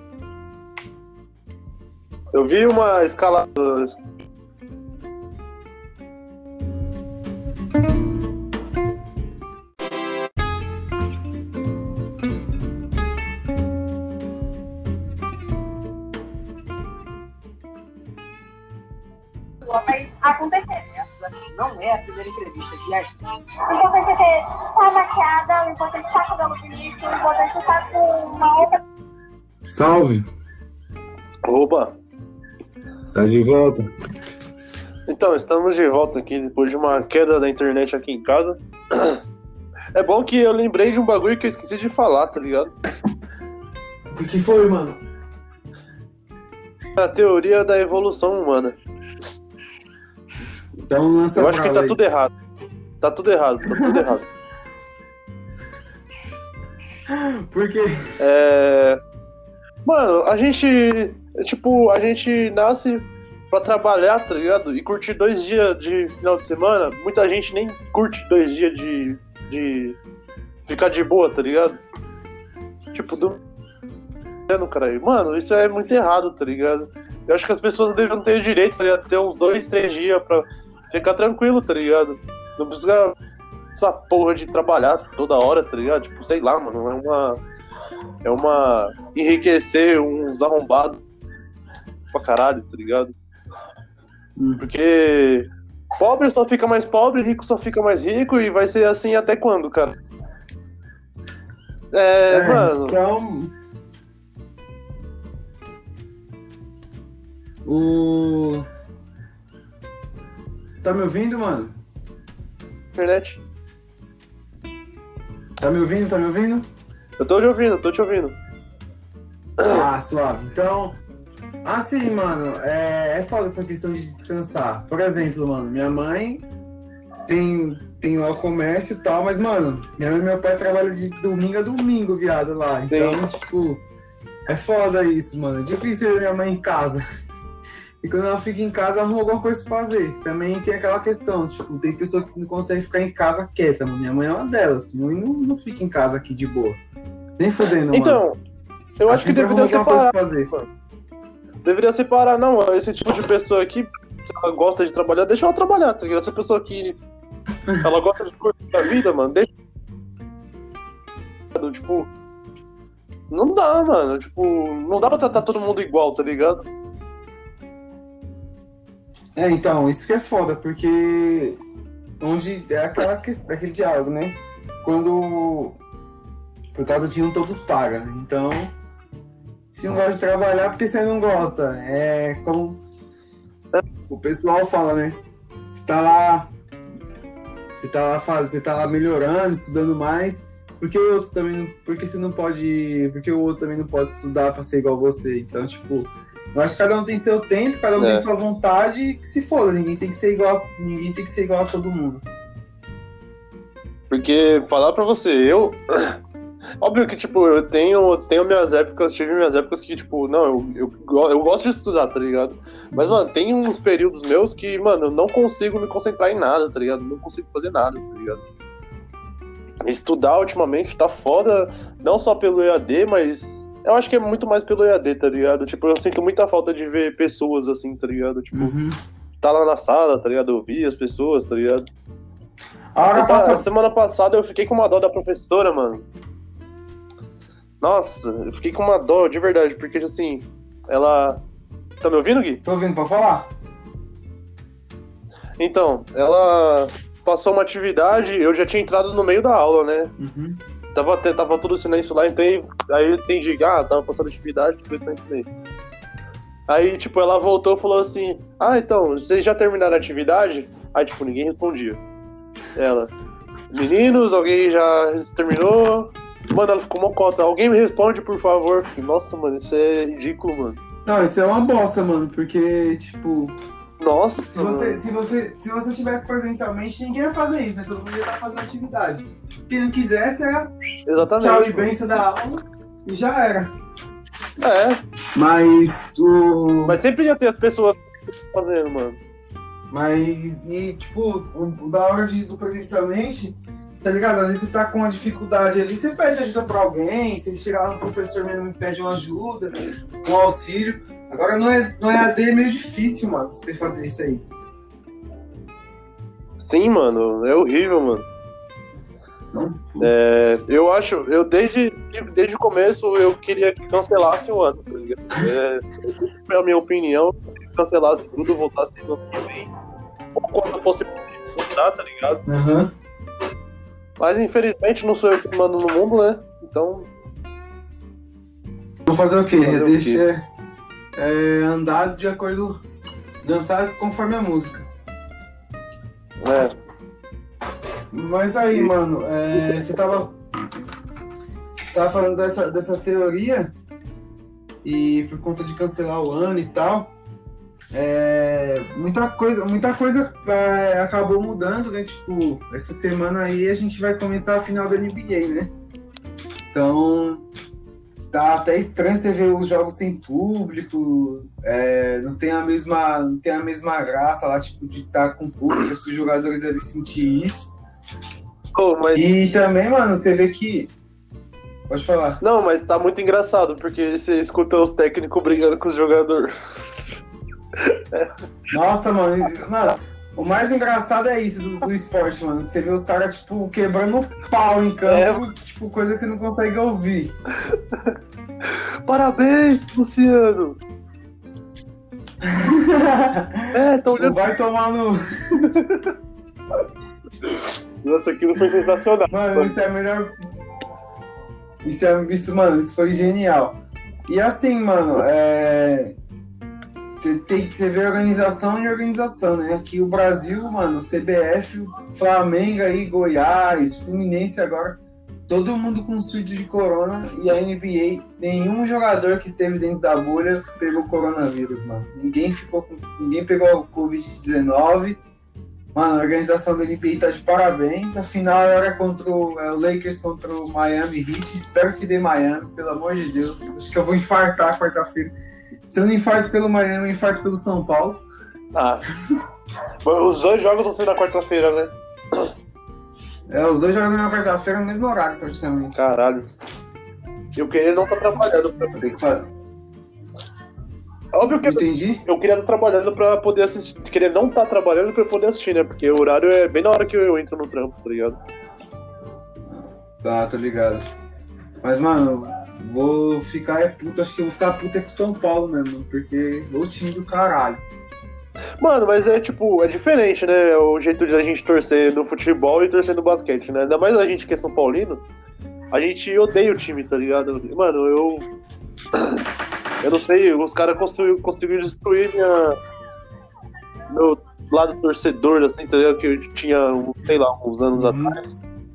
Eu vi uma escala é a primeira entrevista de aí. O importante é ter tá maquiada, o importante é estar com o cabelo bonito, o importante é estar com uma outra. Salve! Opa! Tá de volta. Então, estamos de volta aqui depois de uma queda da internet aqui em casa. É bom que eu lembrei de um bagulho que eu esqueci de falar, tá ligado? O que foi, mano? A teoria da evolução humana. Então lança Eu acho que tá aí. tudo errado. Tá tudo errado, tá tudo errado. Por quê? É... Mano, a gente. Tipo, a gente nasce pra trabalhar, tá ligado? E curtir dois dias de final de semana. Muita gente nem curte dois dias de. de ficar de boa, tá ligado? Tipo, do. Caralho. Mano, isso é muito errado, tá ligado? Eu acho que as pessoas devem ter o direito, tá ligado? Ter uns dois, três dias pra ficar tranquilo, tá ligado? Não precisa essa porra de trabalhar toda hora, tá ligado? Tipo, sei lá, mano, é uma. É uma. enriquecer uns arrombados pra caralho, tá ligado? Hum. Porque pobre só fica mais pobre, rico só fica mais rico e vai ser assim até quando, cara? É, é mano. Então. O. Tá me ouvindo, mano? Internet. Tá me ouvindo? Tá me ouvindo? Eu tô te ouvindo, tô te ouvindo. Ah, suave. Então. Assim, mano, é, é foda essa questão de descansar. Por exemplo, mano, minha mãe tem, tem lá o comércio e tal, mas, mano, minha mãe e meu pai trabalham de domingo a domingo, viado, lá. Então, Sim. tipo, é foda isso, mano. É difícil ver minha mãe em casa. E quando ela fica em casa, arruma alguma coisa pra fazer. Também tem aquela questão, tipo, tem pessoa que não consegue ficar em casa quieta, mano. Minha mãe é uma delas. Minha mãe não, não fica em casa aqui de boa. Nem fudendo, então, mano. eu acho que deveria separar. Fazer. Deveria separar, não, esse tipo de pessoa aqui, se ela gosta de trabalhar, deixa ela trabalhar, tá Essa pessoa aqui, ela gosta de curtir a vida, mano, deixa. Tipo, não dá, mano. Tipo, não dá pra tratar todo mundo igual, tá ligado? É, então, isso que é foda, porque onde é aquela questão, aquele diálogo, né? Quando por causa de um todos pagam. Então, se um gosta de trabalhar, porque você não gosta. É como o pessoal fala, né? Você tá lá, você tá lá faz, você tá lá melhorando, estudando mais, porque o outro também porque você não pode, porque o outro também não pode estudar para ser igual você. Então, tipo, eu acho que cada um tem seu tempo, cada um é. tem sua vontade, que se foda, ninguém tem que ser igual, ninguém tem que ser igual a todo mundo. Porque falar pra você, eu. Óbvio que, tipo, eu tenho, tenho minhas épocas, tive minhas épocas que, tipo, não, eu, eu, eu gosto de estudar, tá ligado? Mas, mano, tem uns períodos meus que, mano, eu não consigo me concentrar em nada, tá ligado? Não consigo fazer nada, tá ligado? Estudar ultimamente tá foda, não só pelo EAD, mas eu acho que é muito mais pelo EAD, tá ligado? Tipo, eu sinto muita falta de ver pessoas assim, tá ligado? Tipo, uhum. tá lá na sala, tá ligado? Ouvir as pessoas, tá ligado? Ah, Essa, passa... semana passada eu fiquei com uma dó da professora, mano. Nossa, eu fiquei com uma dó, de verdade, porque assim, ela. Tá me ouvindo, Gui? Tô ouvindo, pode falar. Então, ela passou uma atividade, eu já tinha entrado no meio da aula, né? Uhum. Tava, tava todo o silêncio lá, entrei, aí eu entendi, ah, tava passando atividade, depois eu ensinei. Aí, tipo, ela voltou e falou assim, ah, então, vocês já terminaram a atividade? Aí, tipo, ninguém respondia. Ela, meninos, alguém já terminou? Mano, ela ficou mocota. Alguém me responde, por favor. Nossa, mano, isso é ridículo, mano. Não, isso é uma bosta, mano, porque, tipo, nossa! Se você, se, você, se você tivesse presencialmente, ninguém ia fazer isso, né? Todo mundo ia estar fazendo atividade. Quem não quisesse era Exatamente, tchau e benção da aula e já era. É. Mas o. Mas sempre ia ter as pessoas fazendo, mano. Mas, e tipo, o, da hora de, do presencialmente, tá ligado? Às vezes você tá com uma dificuldade ali, você pede ajuda pra alguém, você chegar no professor mesmo e pede uma ajuda, um auxílio. Agora não é, não é AD, é meio difícil, mano, você fazer isso aí. Sim, mano, é horrível, mano. É, eu acho, eu desde, desde o começo eu queria que cancelasse o ano, tá ligado? É, a minha opinião, cancelasse tudo, voltasse no ano que vem. Ou quando fosse voltar, tá ligado? Uhum. Mas infelizmente não sou eu que mando no mundo, né? Então. Vou fazer o quê? Fazer Deixa. O quê? É, andar de acordo. dançar conforme a música. É. Mas aí, mano, é, você tava. Tava falando dessa, dessa teoria e por conta de cancelar o ano e tal. É, muita coisa, muita coisa é, acabou mudando, né? Tipo, essa semana aí a gente vai começar a final da NBA, né? Então, tá até estranho você ver os jogos sem público, é, não tem a mesma não tem a mesma graça lá tipo de estar tá com público, os jogadores devem sentir isso. Oh, mas... E também, mano, você vê que Pode falar. Não, mas tá muito engraçado, porque você escuta os técnicos brigando com os jogadores. Nossa, mano, mano, o mais engraçado é isso do, do esporte, mano. Você vê os caras, tipo, quebrando pau em campo, é. tipo, coisa que você não consegue ouvir. Parabéns, Luciano! é, tô olhando. Vai tomar no. Nossa, aquilo foi sensacional. Mano, isso é melhor. Isso, é, isso, mano, isso foi genial. E assim, mano, é. Tem que ver organização e organização, né? Aqui o Brasil, mano, CBF, Flamengo aí, Goiás, Fluminense agora, todo mundo com surto de corona e a NBA, nenhum jogador que esteve dentro da bolha pegou coronavírus, mano. Ninguém ficou com, ninguém pegou o Covid-19 Mano, a organização da NBA tá de parabéns. A final era contra o, é, o Lakers contra o Miami Heat. Espero que dê Miami, pelo amor de Deus. Acho que eu vou infartar quarta-feira. Se eu não infarto pelo Miami, eu infarto pelo São Paulo. Ah. os dois jogos vão ser na quarta-feira, né? É, os dois jogos na quarta-feira no mesmo horário, praticamente. Caralho. Eu queria não estar tá trabalhando pra frente. Óbvio que Entendi. Eu, queria estar trabalhando pra poder assistir. Queria não estar trabalhando pra poder assistir, né? Porque o horário é bem na hora que eu entro no trampo, tá ligado? Tá, tô ligado. Mas, mano, vou ficar é puto, acho que eu vou ficar puto é com São Paulo mesmo, porque o time do caralho. Mano, mas é tipo, é diferente, né? O jeito de a gente torcer no futebol e torcer no basquete, né? Ainda mais a gente que é São Paulino, a gente odeia o time, tá ligado? Mano, eu. Eu não sei, os caras conseguiram destruir minha. Meu lado torcedor, assim, entendeu? Que eu tinha, sei lá, uns anos uhum. atrás.